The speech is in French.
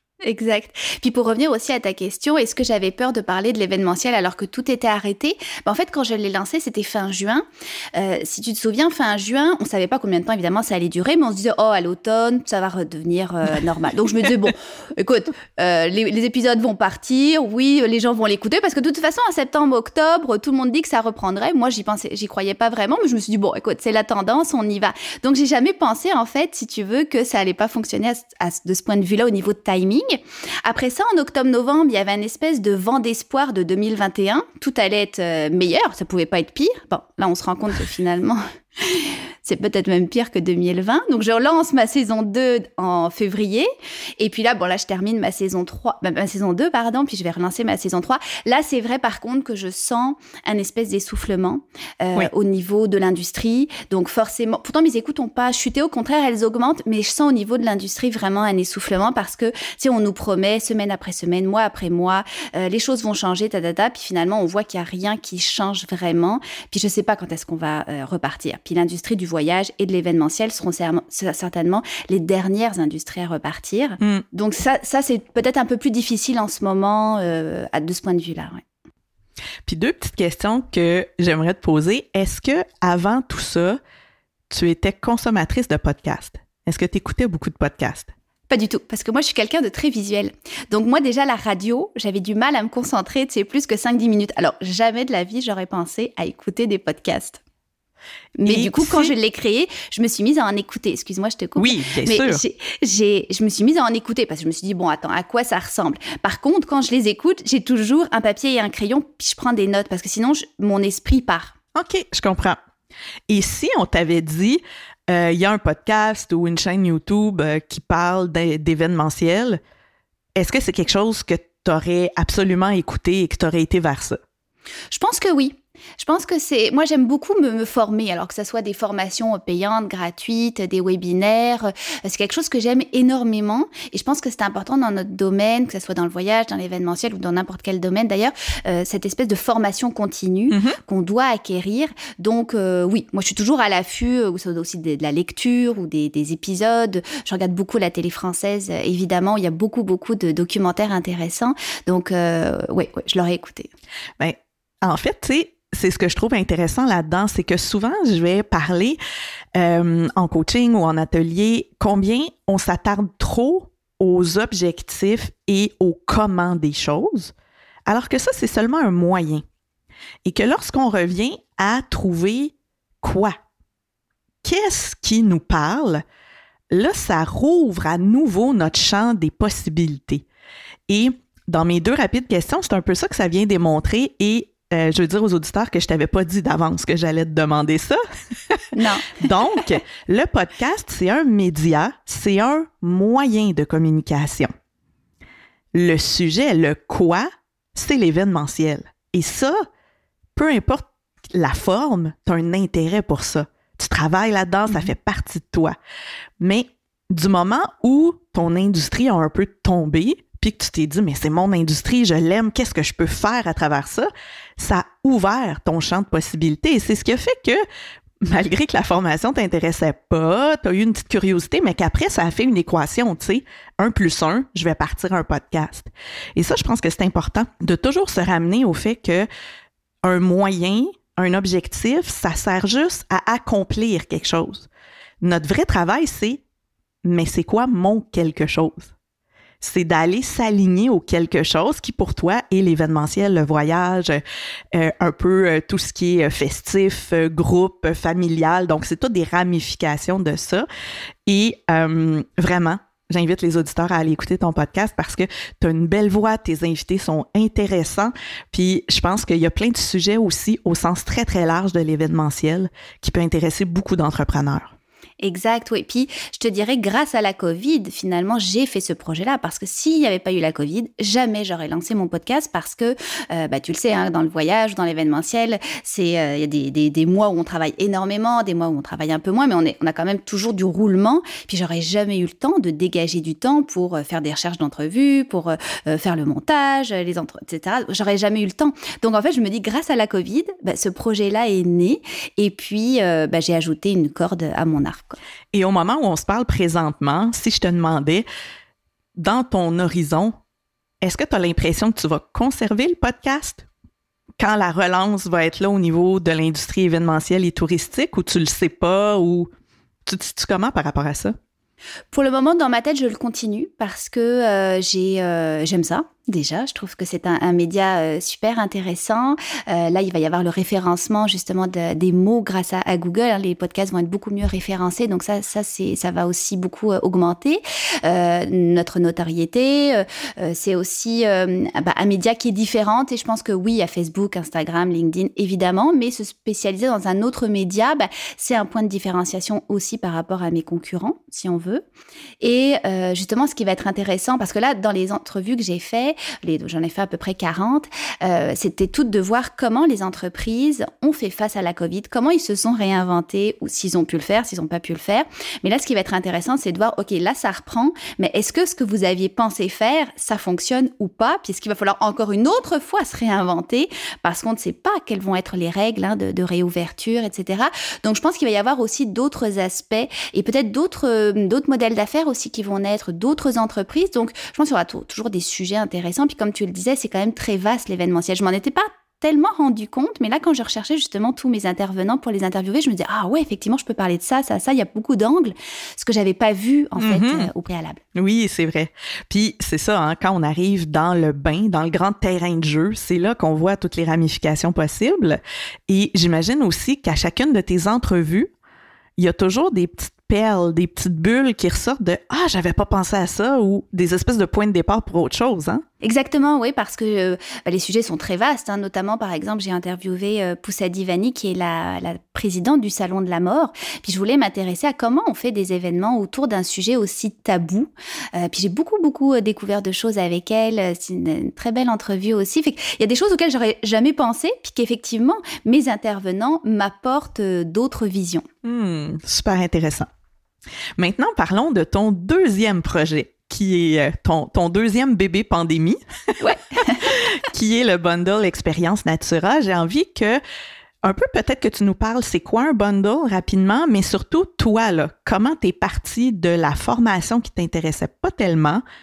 Exact. Puis pour revenir aussi à ta question, est-ce que j'avais peur de parler de l'événementiel alors que tout était arrêté? Ben En fait, quand je l'ai lancé, c'était fin juin. Euh, si tu te souviens, fin juin, on savait pas combien de temps évidemment ça allait durer, mais on se disait oh à l'automne ça va redevenir euh, normal. Donc je me disais bon, écoute, euh, les, les, épisodes vont partir, oui, les gens vont l'écouter parce que de toute façon en septembre, octobre, tout le monde dit que ça reprendrait. Moi j'y pensais, j'y croyais pas vraiment, mais je me suis dit bon, écoute, c'est la tendance, on y va. Donc j'ai jamais pensé en fait, si tu veux, que ça allait pas fonctionner à, de ce point de vue-là au niveau de timing. Après ça, en octobre-novembre, il y avait un espèce de vent d'espoir de 2021. Tout allait être euh, meilleur, ça pouvait pas être pire. Bon, là, on se rend compte que finalement, c'est peut-être même pire que 2020. Donc je relance ma saison 2 en février. Et puis là, bon là, je termine ma saison 3, bah, ma saison 2, pardon, puis je vais relancer ma saison 3. Là, c'est vrai par contre que je sens un espèce d'essoufflement euh, au niveau de l'industrie. Donc forcément, pourtant mes écoutes n'ont pas chuté, au contraire, elles augmentent, mais je sens au niveau de l'industrie vraiment un essoufflement parce que, si on nous promet semaine après semaine, mois après mois, euh, les choses vont changer, ta, ta, puis finalement, on voit qu'il n'y a rien qui change vraiment. Puis je sais pas quand est-ce qu'on va euh, repartir. Puis l'industrie du voyage et de l'événementiel seront certainement les dernières industries à repartir. Mm. Donc ça, ça c'est peut-être un peu plus difficile en ce moment euh, de ce point de vue-là. Puis deux petites questions que j'aimerais te poser. Est-ce que avant tout ça, tu étais consommatrice de podcasts? Est-ce que tu écoutais beaucoup de podcasts? Pas du tout, parce que moi je suis quelqu'un de très visuel. Donc moi déjà la radio, j'avais du mal à me concentrer, tu sais, plus que 5-10 minutes. Alors jamais de la vie j'aurais pensé à écouter des podcasts. Mais du coup, quand je l'ai créé, je me suis mise à en écouter. Excuse-moi, je te coupe. Oui, bien mais sûr. Je me suis mise à en écouter parce que je me suis dit, bon, attends, à quoi ça ressemble? Par contre, quand je les écoute, j'ai toujours un papier et un crayon, puis je prends des notes parce que sinon, mon esprit part. OK, je comprends. Et si on t'avait dit, euh, il y a un podcast ou une chaîne YouTube euh, qui parle d'événementiel, est-ce que c'est quelque chose que tu aurais absolument écouté et que tu aurais été vers ça? Je pense que oui. Je pense que c'est. Moi, j'aime beaucoup me, me, former, alors que ce soit des formations payantes, gratuites, des webinaires. Euh, c'est quelque chose que j'aime énormément. Et je pense que c'est important dans notre domaine, que ce soit dans le voyage, dans l'événementiel ou dans n'importe quel domaine d'ailleurs, euh, cette espèce de formation continue Mhm. qu'on doit acquérir. Donc, euh, oui, moi, je suis toujours à l'affût, euh, ça aussi de, de la lecture ou des, des épisodes. Je regarde beaucoup la télé française, évidemment. Il y a beaucoup, beaucoup de documentaires intéressants. Donc, euh, oui, ouais, je l'aurais écouté. Ben, en fait, tu sais, c'est ce que je trouve intéressant là-dedans, c'est que souvent, je vais parler euh, en coaching ou en atelier combien on s'attarde trop aux objectifs et au comment des choses, alors que ça, c'est seulement un moyen. Et que lorsqu'on revient à trouver quoi, qu'est-ce qui nous parle, là, ça rouvre à nouveau notre champ des possibilités. Et dans mes deux rapides questions, c'est un peu ça que ça vient démontrer et euh, je veux dire aux auditeurs que je t'avais pas dit d'avance que j'allais te demander ça. Non. Donc, le podcast, c'est un média, c'est un moyen de communication. Le sujet, le quoi, c'est l'événementiel. Et ça, peu importe la forme, tu as un intérêt pour ça. Tu travailles là-dedans, ça Mhm. fait partie de toi. Mais du moment où ton industrie a un peu tombé, que tu t'es dit, mais c'est mon industrie, je l'aime, qu'est-ce que je peux faire à travers ça? Ça a ouvert ton champ de possibilités. Et c'est ce qui a fait que, malgré que la formation t'intéressait pas, tu as eu une petite curiosité, mais qu'après, ça a fait une équation, tu sais, un plus un, je vais partir un podcast. Et ça, je pense que c'est important de toujours se ramener au fait que un moyen, un objectif, ça sert juste à accomplir quelque chose. Notre vrai travail, c'est, mais c'est quoi mon quelque chose? C'est d'aller s'aligner au quelque chose qui pour toi est l'événementiel, le voyage, euh, un peu euh, tout ce qui est euh, festif, groupe, familial. Donc, c'est toutes des ramifications de ça. Et vraiment, j'invite les auditeurs à aller écouter ton podcast parce que tu as une belle voix, tes invités sont intéressants. Puis, je pense qu'il y a plein de sujets aussi au sens très, très large de l'événementiel qui peut intéresser beaucoup d'entrepreneurs. Exact, oui. Puis, je te dirais, grâce à la Covid, finalement, j'ai fait ce projet-là parce que s'il n'y avait pas eu la Covid, jamais j'aurais lancé mon podcast parce que, euh, bah, tu le sais, hein, dans le voyage, dans l'événementiel, c'est, euh, il y a des, des, des, mois où on travaille énormément, des mois où on travaille un peu moins, mais on, est, on a quand même toujours du roulement. Puis, j'aurais jamais eu le temps de dégager du temps pour euh, faire des recherches d'entrevues, pour faire le montage, les entre, etc. J'aurais jamais eu le temps. Donc, en fait, je me dis, grâce à la Covid, bah, ce projet-là est né et puis, bah, j'ai ajouté une corde à mon arc. Et au moment où on se parle présentement, si je te demandais, dans ton horizon, est-ce que tu as l'impression que tu vas conserver le podcast? Quand la relance va être là au niveau de l'industrie événementielle et touristique ou tu le sais pas ou tu te comment par rapport à ça? Pour le moment, dans ma tête, je le continue parce que euh, euh, j'aime ça. Déjà, je trouve que c'est un, un, média euh, super intéressant. Euh, là, il va y avoir le référencement justement de, des mots grâce à, Google. Hein. Les podcasts vont être beaucoup mieux référencés, donc ça, ça, c'est, ça va aussi beaucoup euh, augmenter notre notoriété. c'est aussi bah, un média qui est différent. Et je pense que oui, il y a Facebook, Instagram, LinkedIn, évidemment, mais se spécialiser dans un autre média, bah, c'est un point de différenciation aussi par rapport à mes concurrents, si on veut. Et euh, justement, ce qui va être intéressant, parce que là, dans les entrevues que j'ai fait, j'en ai fait à peu près 40, euh, c'était tout de voir comment les entreprises ont fait face à la Covid, comment ils se sont réinventés, ou s'ils ont pu le faire, s'ils n'ont pas pu le faire. Mais là, ce qui va être intéressant, c'est de voir, OK, là, ça reprend, mais est-ce que ce que vous aviez pensé faire, ça fonctionne ou pas? Puis est-ce qu'il va falloir encore une autre fois se réinventer parce qu'on ne sait pas quelles vont être les règles hein, de, de, réouverture, etc. Donc, je pense qu'il va y avoir aussi d'autres aspects et peut-être d'autres, euh, d'autres modèles d'affaires aussi qui vont naître, d'autres entreprises. Donc, je pense qu'il y aura toujours des sujets intéressants. Puis, comme tu le disais, c'est quand même très vaste l'événementiel. Je m'en étais pas tellement rendu compte, mais là, quand je recherchais justement tous mes intervenants pour les interviewer, je me disais, ah ouais, effectivement, je peux parler de ça, ça, ça, il y a beaucoup d'angles, ce que j'avais pas vu, en mm -hmm. fait, euh, au préalable. Oui, c'est vrai. Puis, c'est ça, hein, quand on arrive dans le bain, dans le grand terrain de jeu, c'est là qu'on voit toutes les ramifications possibles. Et j'imagine aussi qu'à chacune de tes entrevues, il y a toujours des petites perles, des petites bulles qui ressortent de Ah, j'avais pas pensé à ça ou des espèces de points de départ pour autre chose, hein? Exactement, oui, parce que euh, bah, les sujets sont très vastes. Hein, notamment, par exemple, j'ai interviewé euh, Poussa Divani, qui est la, présidente du Salon de la Mort. Puis je voulais m'intéresser à comment on fait des événements autour d'un sujet aussi tabou. Euh, puis j'ai beaucoup, beaucoup euh, découvert de choses avec elle. C'est une, très belle entrevue aussi. Il y a des choses auxquelles j'aurais jamais pensé, puis qu'effectivement, mes intervenants m'apportent d'autres visions. Hmm, super intéressant. Maintenant, parlons de ton deuxième projet qui est ton, ton deuxième bébé pandémie, ouais. qui est le bundle Expérience Natura. J'ai envie que un peu peut-être que tu nous parles, c'est quoi un bundle rapidement, mais surtout toi, là, comment t'es parti de la formation qui t'intéressait pas tellement